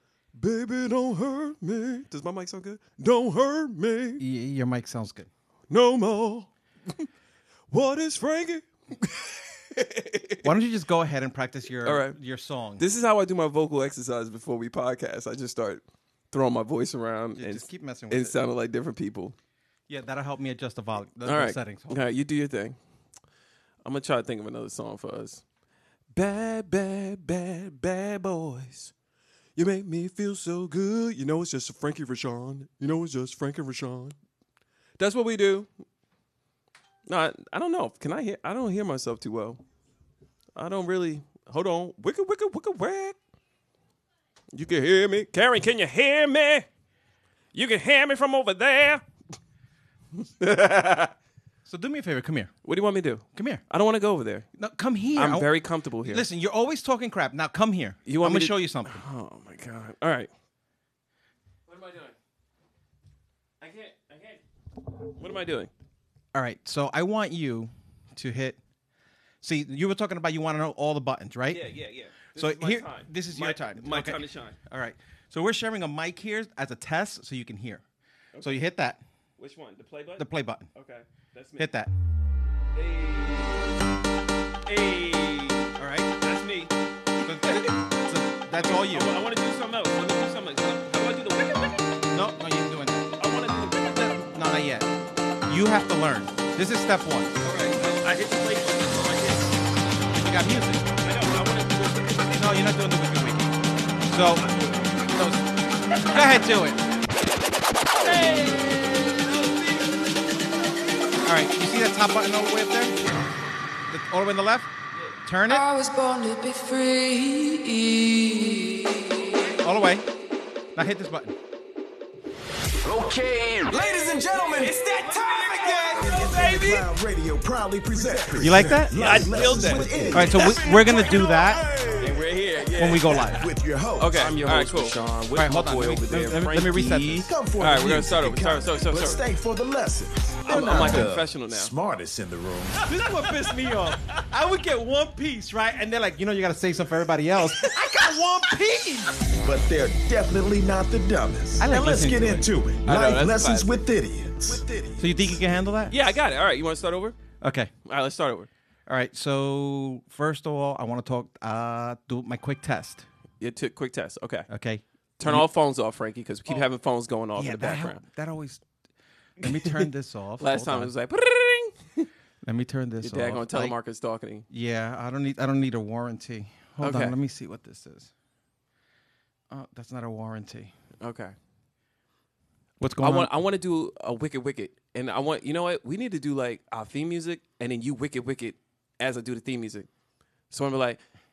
Baby, don't hurt me. Does my mic sound good? Don't hurt me Y- your mic sounds good. no more. what is Frankie? Why don't you just go ahead and practice your All right. your song? This is how I do my vocal exercise before we podcast. I just start throwing my voice around and just keep messing with and it. sounding like different people. yeah, that'll help me adjust the volume, the, All the right. settings. All right, you do your thing. I'm gonna try to think of another song for us. Bad, bad, bad, bad boys. You make me feel so good. You know it's just Frankie Rashawn. You know it's just Frankie Rashawn. That's what we do. No, I, I don't know. Can I hear? I don't hear myself too well. I don't really. Hold on. Wicka, wicka, wicka, wack. You can hear me, Karen. Can you hear me? You can hear me from over there. So do me a favor. Come here. What do you want me to do? Come here. I don't want to go over there. No, come here. I- I'm very comfortable here. Listen, you're always talking crap. Now come here. You want I'm me gonna to- show you something. Oh my god. All right. What am I doing? I can't. I can't. What am I doing? All right. So I want you to hit. See, you were talking about you want to know all the buttons, right? yeah, yeah. So here, this is your time. My Okay. time to shine. All right. So we're sharing a mic here as a test, so you can hear. So you hit that, Which one? The play button. the play button. okay, that's me. Hit that. Hey. Hey. All right. That's me. So, so that's all you. I want to do something else. I want to do something else. I want to do the wicka wicka. No, no, you're doing that. I want to do the wicka wicka. No, not yet. You have to learn. This is step one. All right. I hit the play button. That's all I hit. You got music. I know. I want to do the wicka wicka. No, you're not doing the wicked wiki. So, so go ahead, do it. All right, you see that top button all the way up there? The- all the way on the left? Turn it I was born to be free. all the way. Now hit this button. Ladies and gentlemen, it's that time again, baby. Cloud Radio proudly presents. You like that? I filled that. All right, so we, we're gonna do that And we're here. Yeah. when we go live. With your host. Okay. I'm your All right, cool. All right, hold on. Let me, let me- let me reset this. Come for All right, the we're gonna music start and over. Sorry, sorry, sorry, Let's sorry. thank for the lessons. They're I'm not like a the professional now. Smartest in the room. This is what pissed me off. I would get one piece, right? And they're like, you know, you gotta save some for everybody else. I got one piece. But they're definitely not the dumbest. I like now let's listening get to it. into it. know, Life that's lessons classic. with idiots. With idiots. So you think you can handle that? Yeah, I got it. All right, you want to start over? Okay. All right, let's start over. All right. So first of all, I want to talk. Uh, do my quick test. You took quick test. Okay. Okay. Turn all phones off, Frankie, because Oh. we keep having phones going off in the that, background. that always. Let me turn this off. Last Hold time on. it was like, "Bring." Let me turn this your dad off. going Like, telemarketers talking. yeah, I don't need. I don't need a warranty. Hold Okay. on. Let me see what this is. Oh, that's not a warranty. Okay. What's I going want. on? I want to do a wicked wicked, and I want. You know what? We need to do like our theme music, and then you wicked wicked as I do the theme music. So I'm gonna be like,